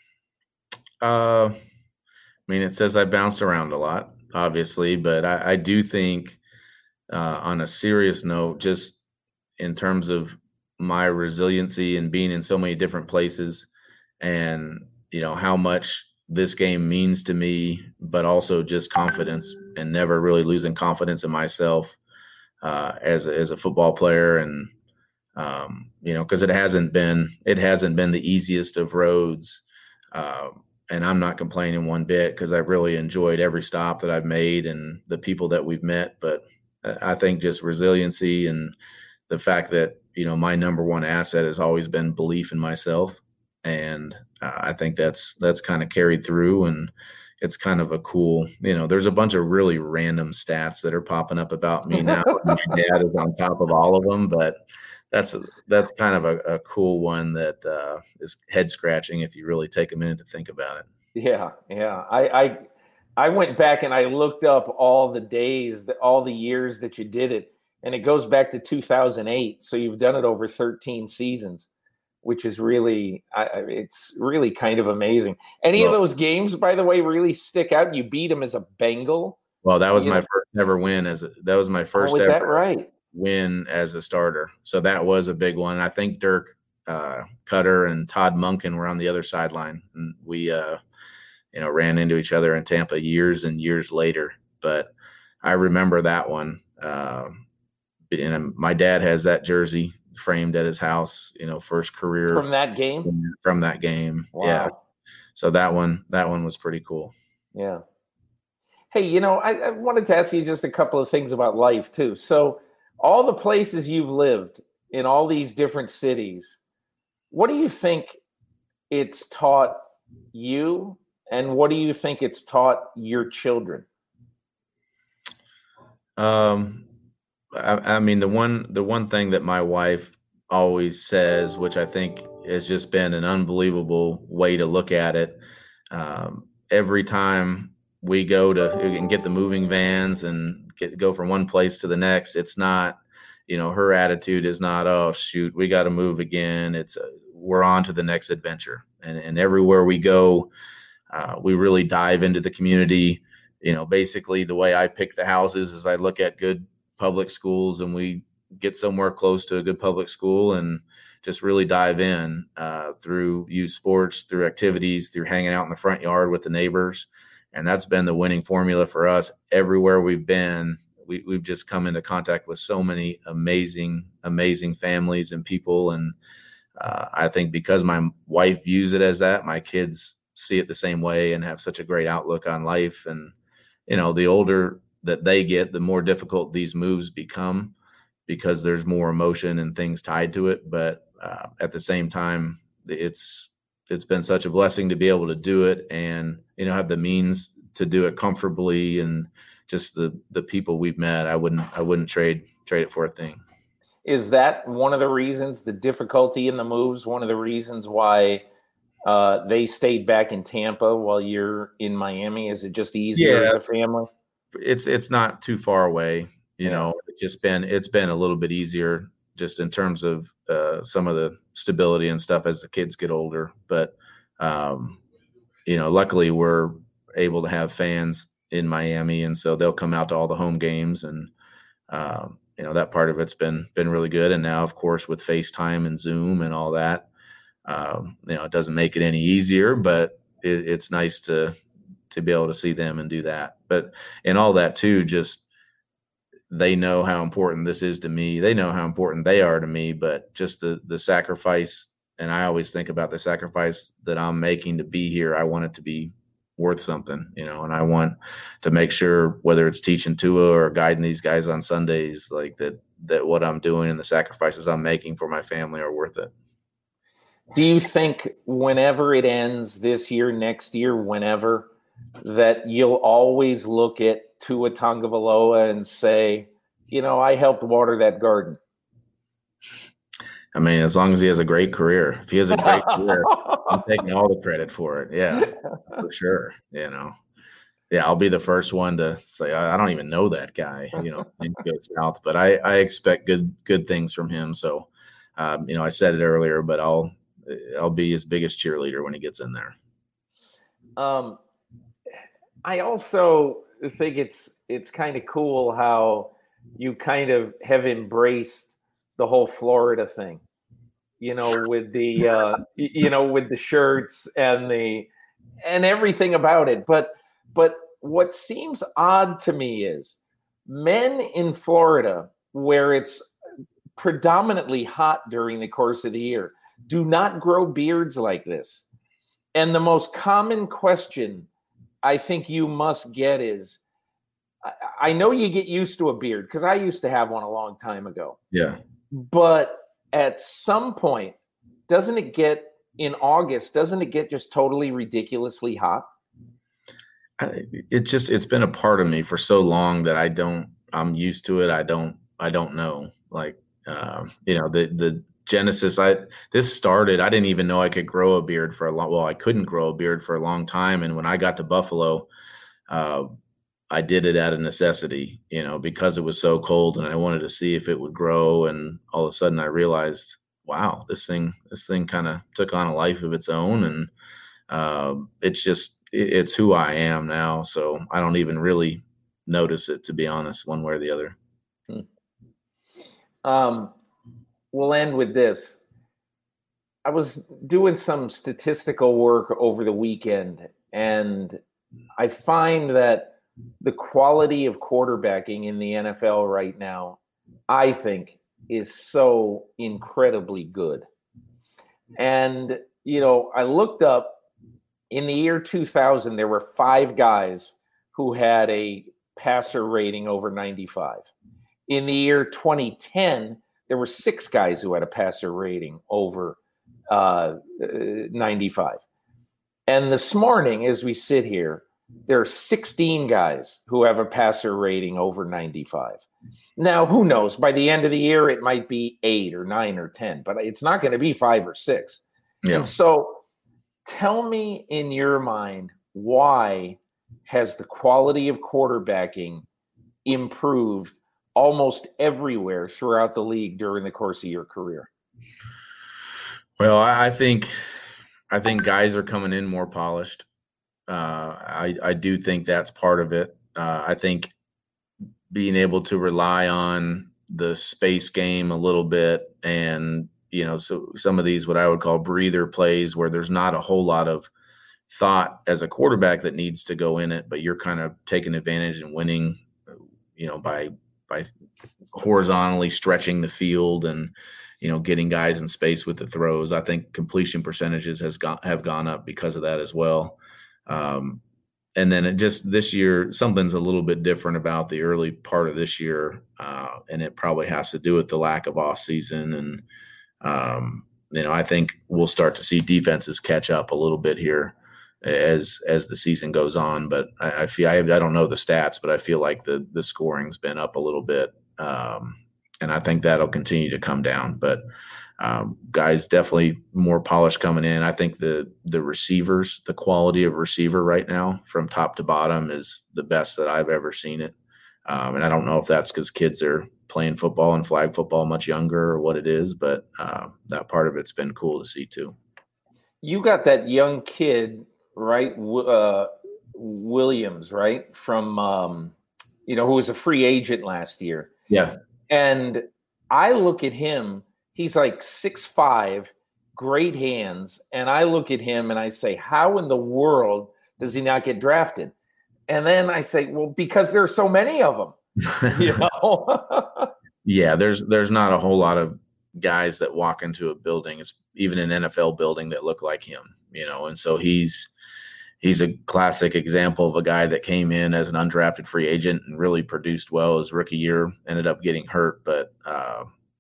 Uh, I mean, it says I bounce around a lot, obviously, but I, I do think, uh, on a serious note, just in terms of my resiliency and being in so many different places, and you know how much this game means to me, but also just confidence and never really losing confidence in myself uh, as a, as a football player, and um, you know because it hasn't been it hasn't been the easiest of roads. Uh, and I'm not complaining one bit because I've really enjoyed every stop that I've made and the people that we've met. But uh, I think just resiliency and the fact that you know my number one asset has always been belief in myself, and uh, I think that's that's kind of carried through and it's kind of a cool you know there's a bunch of really random stats that are popping up about me now my dad is on top of all of them but that's a, that's kind of a, a cool one that uh, is head scratching if you really take a minute to think about it. Yeah, yeah. I, I I went back and I looked up all the days, that all the years that you did it, and it goes back to 2008. So you've done it over 13 seasons, which is really I, it's really kind of amazing. Any well, of those games, by the way, really stick out. You beat them as a Bengal. Well, that was my know? first ever win as a, that was my oh, first. Oh, was ever, that right? win as a starter. So that was a big one. I think Dirk uh, Koetter and Todd Monken were on the other sideline, and we, uh, you know, ran into each other in Tampa years and years later. But I remember that one. Uh, and my dad has that jersey framed at his house. You know, first career from that game. From that game, wow. yeah. So that one, that one was pretty cool. Yeah. Hey, you know, I, I wanted to ask you just a couple of things about life too. So all the places you've lived in all these different cities, what do you think it's taught you and what do you think it's taught your children? Um, I, I, mean, the one the one thing that my wife always says, which I think has just been an unbelievable way to look at it. Um, every time we go to and get the moving vans and get go from one place to the next. It's not, you know, her attitude is not, oh shoot, we got to move again. It's uh, we're on to the next adventure, and and everywhere we go, uh, we really dive into the community. You know, basically the way I pick the houses is I look at good public schools and we get somewhere close to a good public school and just really dive in uh, through youth sports, through activities, through hanging out in the front yard with the neighbors. And that's been the winning formula for us everywhere we've been. We, we've just come into contact with so many amazing amazing families and people. And uh, i think because my wife views it as that my kids see it the same way and have such a great outlook on life. And you know the older that they get the more difficult these moves become because there's more emotion and things tied to it. But uh, at the same time it's it's been such a blessing to be able to do it and you know have the means to do it comfortably and just the the people we've met i wouldn't i wouldn't trade trade it for a thing. Is that one of the reasons the difficulty in the moves one of the reasons why uh, they stayed back in tampa while you're in miami? Is it just easier yeah. as a family it's it's not too far away you yeah. know it's just been it's been a little bit easier just in terms of uh, some of the stability and stuff as the kids get older. But um, you know, luckily we're able to have fans in Miami, and so they'll come out to all the home games, and um, you know that part of it's been been really good. And now, of course, with FaceTime and Zoom and all that, um, you know, it doesn't make it any easier, but it, it's nice to to be able to see them and do that. But in all that too, just they know how important this is to me. They know how important they are to me, but just the the sacrifice and I always think about the sacrifice that I'm making to be here. I want it to be worth something, you know, and I want to make sure whether it's teaching Tua or guiding these guys on Sundays, like that that what I'm doing and the sacrifices I'm making for my family are worth it. Do you think whenever it ends this year, next year, whenever, that you'll always look at Tua Tagovailoa and say, you know, I helped water that garden. I mean, as long as he has a great career, if he has a great career, I'm taking all the credit for it. Yeah, for sure. You know, yeah, I'll be the first one to say I don't even know that guy. You know, go south, but I I expect good good things from him. So, um, you know, I said it earlier, but I'll I'll be his biggest cheerleader when he gets in there. Um, I also think it's it's kind of cool how you kind of have embraced the whole Florida thing. You know, with the uh, you know with the shirts and the and everything about it. But but what seems odd to me is men in Florida, where it's predominantly hot during the course of the year, do not grow beards like this. And the most common question I think you must get is I, know you get used to a beard because I used to have one a long time ago. Yeah. But at some point, doesn't it get in August, doesn't it get just totally ridiculously hot? it just it's been a part of me for so long that I don't I'm used to it. I don't I don't know. Like um, you know, the the genesis i this started i didn't even know i could grow a beard for a long well i couldn't grow a beard for a long time and when i got to buffalo uh, i did it out of necessity you know because it was so cold and i wanted to see if it would grow and all of a sudden i realized wow this thing this thing kind of took on a life of its own and uh, it's just it, it's who i am now so i don't even really notice it to be honest one way or the other hmm. um we'll end with this. I was doing some statistical work over the weekend, and I find that the quality of quarterbacking in the NFL right now, I think, is so incredibly good. And, you know, I looked up in the year 2000, there were five guys who had a passer rating over 95. In the year 2010, there were six guys who had a passer rating over uh, 95. And this morning, as we sit here, there are 16 guys who have a passer rating over 95. Now, who knows? By the end of the year, it might be eight or nine or 10, but it's not going to be five or six. Yeah. And so tell me in your mind, why has the quality of quarterbacking improved almost everywhere throughout the league during the course of your career? Well, I think I think guys are coming in more polished. Uh, I I do think that's part of it. Uh, I think being able to rely on the space game a little bit and you know so some of these what I would call breather plays where there's not a whole lot of thought as a quarterback that needs to go in it, but you're kind of taking advantage and winning, you know, by by horizontally stretching the field and you know getting guys in space with the throws. I think completion percentages has gone have gone up because of that as well. Um, and then it just this year something's a little bit different about the early part of this year, uh, and it probably has to do with the lack of off season and um, you know I think we'll start to see defenses catch up a little bit here as as the season goes on. But I, I feel I, I, don't know the stats, but I feel like the the scoring's been up a little bit, um, and I think that'll continue to come down. But um, guys, definitely more polished coming in. I think the the receivers, the quality of receiver right now, from top to bottom, is the best that I've ever seen it. Um, and I don't know if that's because kids are playing football and flag football much younger or what it is, but uh, that part of it's been cool to see too. You got that young kid right? Uh, Williams, right? From, um, you know, who was a free agent last year. Yeah. And I look at him, he's like six five, great hands. And I look at him and I say, how in the world does he not get drafted? And then I say, well, because there are so many of them. you know? yeah, there's there's not a whole lot of guys that walk into a building, it's even an NFL building that look like him, you know, and so he's he's a classic example of a guy that came in as an undrafted free agent and really produced well his rookie year. Ended up getting hurt, but uh,